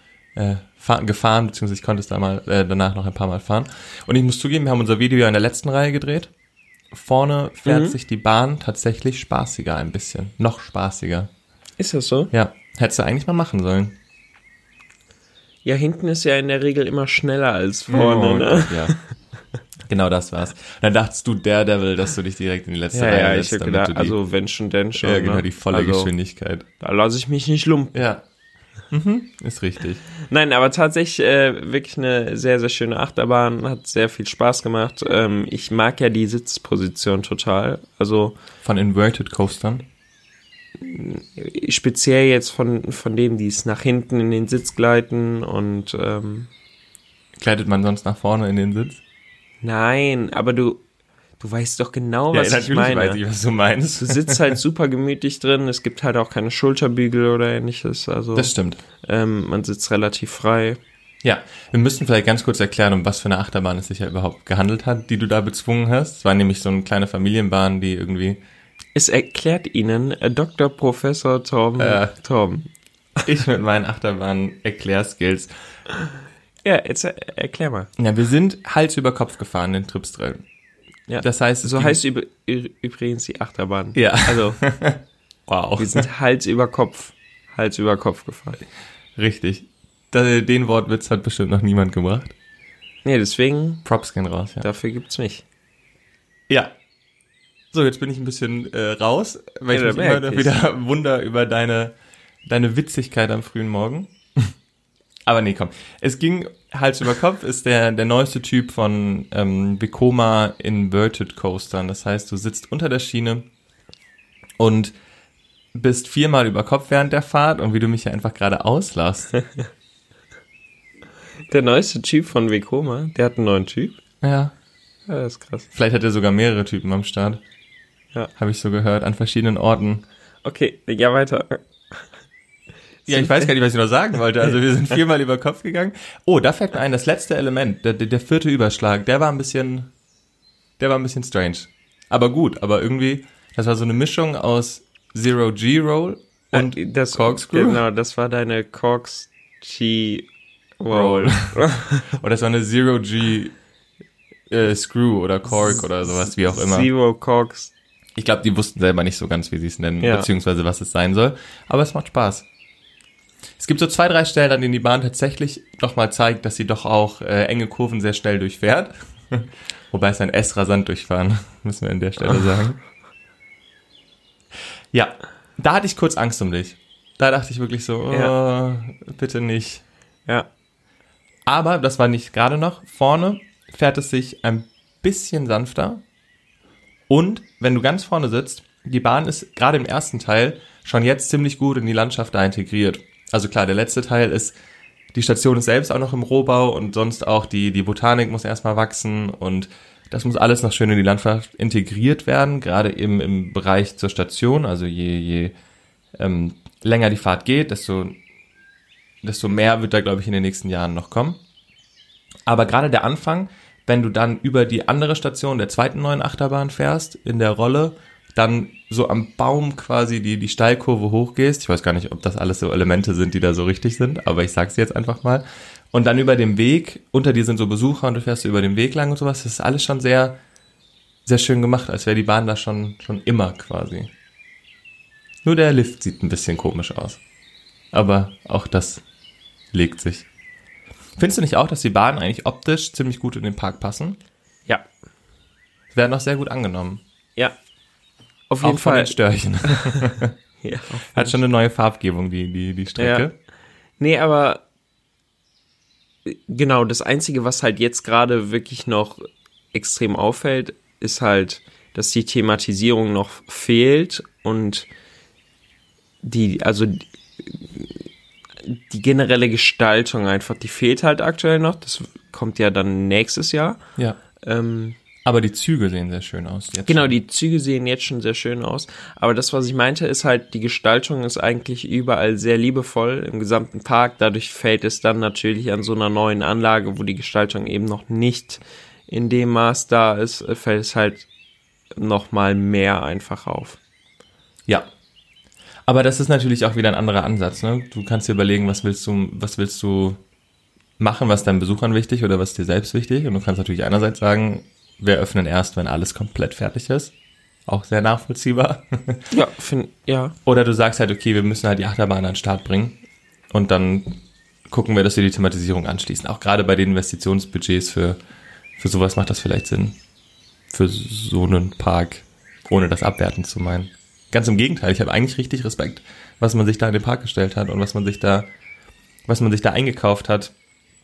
äh, fahr, gefahren, beziehungsweise ich konnte es da mal, äh, danach noch ein paar Mal fahren. Und ich muss zugeben, wir haben unser Video ja in der letzten Reihe gedreht. Vorne fährt Mhm. sich die Bahn tatsächlich spaßiger ein bisschen. Noch spaßiger. Ist das so? Ja, hättest du eigentlich mal machen sollen. Ja, hinten ist ja in der Regel immer schneller als vorne, Oh ne? Gott, ja. Genau das war's. Und dann dachtest du, Daredevil, dass du dich direkt in die letzte Ja, Reihe ja, setzt, ich damit gedacht, die, also wenn schon, denn schon. ja, genau, ne? die volle also, Geschwindigkeit. Da lasse ich mich nicht lumpen. Ja. Mhm, ist richtig. Nein, aber tatsächlich äh, wirklich eine sehr, sehr schöne Achterbahn, hat sehr viel Spaß gemacht. Ähm, ich mag ja die Sitzposition total. Also Von Inverted Coastern. Speziell jetzt von, von denen, die es nach hinten in den Sitz gleiten und ähm, Gleitet man sonst nach vorne in den Sitz? nein, aber du, du weißt doch genau, was ich meine. weiß ich, was du meinst. Du sitzt halt super gemütlich drin, es gibt halt auch keine Schulterbügel oder ähnliches, also Das stimmt. ähm, man sitzt relativ frei. Ja, wir müssten vielleicht ganz kurz erklären, um was für eine Achterbahn es sich ja überhaupt gehandelt hat, die du da bezwungen hast. Es war nämlich so eine kleine Familienbahn, die irgendwie, Es erklärt Ihnen äh, Dr. Professor Torben. Äh. Torben. ich mit meinen Achterbahn-Erklärskills. Ja, jetzt äh, erklär mal. Ja, wir sind Hals über Kopf gefahren, den Tripsdrill. Ja. Das heißt, So heißt übrigens die Achterbahn. Ja. Also, Wow. wir sind Hals über Kopf, Hals über Kopf gefahren. Richtig. Den Wortwitz hat bestimmt noch niemand gebracht. Nee, deswegen, Props gehen raus, ja. dafür gibt's mich. Ja. So, jetzt bin ich ein bisschen äh, raus, weil Ja, ich mich immer ich. wieder wunder über deine, deine Witzigkeit am frühen Morgen. Aber nee, komm. Es ging Hals über Kopf, ist der, der neueste Typ von ähm, Vekoma Inverted Coastern. Das heißt, du sitzt unter der Schiene und bist viermal über Kopf während der Fahrt und wie du mich ja einfach gerade auslachst. Der neueste Typ von Vekoma, der hat einen neuen Typ. ja. Ja, das ist krass. Vielleicht hat er sogar mehrere Typen am Start. Ja. Habe ich so gehört, an verschiedenen Orten. Okay, ja, weiter. Ja, ich weiß gar nicht, was ich noch sagen wollte. Also wir sind viermal über Kopf gegangen. Oh, da fällt mir ein, das letzte Element, der, der, vierte Überschlag, der war ein bisschen, der war ein bisschen strange. Aber gut, aber irgendwie, das war so eine Mischung aus Zero G Roll und Äh, das, Corkscrew. Genau, das war deine Corks G Roll. Oder das war eine Zero G äh, Screw oder Cork oder sowas, wie auch immer. Zero Corks. Ich glaube, die wussten selber nicht so ganz, wie sie es nennen, Ja. beziehungsweise was es sein soll. Aber es macht Spaß. Es gibt so zwei, drei Stellen, an denen die Bahn tatsächlich doch mal zeigt, dass sie doch auch äh, enge Kurven sehr schnell durchfährt. Wobei es ein S rasant durchfahren, müssen wir an der Stelle sagen. Ja, da hatte ich kurz Angst um dich. Da dachte ich wirklich so, oh, Ja. bitte nicht. Ja. Aber das war nicht gerade noch. Vorne fährt es sich ein bisschen sanfter. Und wenn du ganz vorne sitzt, die Bahn ist gerade im ersten Teil schon jetzt ziemlich gut in die Landschaft da integriert. Also klar, der letzte Teil ist, die Station ist selbst auch noch im Rohbau und sonst auch die, die Botanik muss erstmal wachsen und das muss alles noch schön in die Landschaft integriert werden, gerade eben im Bereich zur Station. Also je, je ähm, länger die Fahrt geht, desto, desto mehr wird da, glaube ich, in den nächsten Jahren noch kommen. Aber gerade der Anfang, wenn du dann über die andere Station der zweiten neuen Achterbahn fährst, in der Rolle, dann so am Baum quasi die, die Steilkurve hochgehst. Ich weiß gar nicht, ob das alles so Elemente sind, die da so richtig sind, aber ich sag's jetzt einfach mal. Und dann über dem Weg, unter dir sind so Besucher und du fährst über den Weg lang und sowas. Das ist alles schon sehr, sehr schön gemacht, als wäre die Bahn da schon, schon immer quasi. Nur der Lift sieht ein bisschen komisch aus. Aber auch das legt sich. Findest du nicht auch, dass die Bahnen eigentlich optisch ziemlich gut in den Park passen? Ja. Werden auch sehr gut angenommen. Ja. Auf Auch jeden von Fall. den Störchen. Ja. Hat schon eine neue Farbgebung, die, die, die Strecke. Nee, aber genau, das Einzige, was halt jetzt gerade wirklich noch extrem auffällt, ist halt, dass die Thematisierung noch fehlt und die, also die, generelle Gestaltung einfach, die fehlt halt aktuell noch. Das kommt ja dann nächstes Jahr. Ja. Ähm, Aber die Züge sehen sehr schön aus. Jetzt Genau, schon. die Züge sehen jetzt schon sehr schön aus. Aber das, was ich meinte, ist halt, die Gestaltung ist eigentlich überall sehr liebevoll im gesamten Park. Dadurch fällt es dann natürlich an so einer neuen Anlage, wo die Gestaltung eben noch nicht in dem Maß da ist, fällt es halt noch mal mehr einfach auf. Ja. Aber das ist natürlich auch wieder ein anderer Ansatz. Ne? Du kannst dir überlegen, was willst du, was willst du machen, was deinen Besuchern wichtig oder was dir selbst wichtig. Und du kannst natürlich einerseits sagen, wir öffnen erst, wenn alles komplett fertig ist. Auch sehr nachvollziehbar. Ja, find, ja. Oder du sagst halt, okay, wir müssen halt die Achterbahn an den Start bringen. Und dann gucken wir, dass wir die Thematisierung anschließen. Auch gerade bei den Investitionsbudgets für, für sowas macht das vielleicht Sinn. Für so einen Park, ohne das abwerten zu meinen. Ganz im Gegenteil, ich habe eigentlich richtig Respekt, was man sich da in den Park gestellt hat und was man sich da, was man sich da eingekauft hat.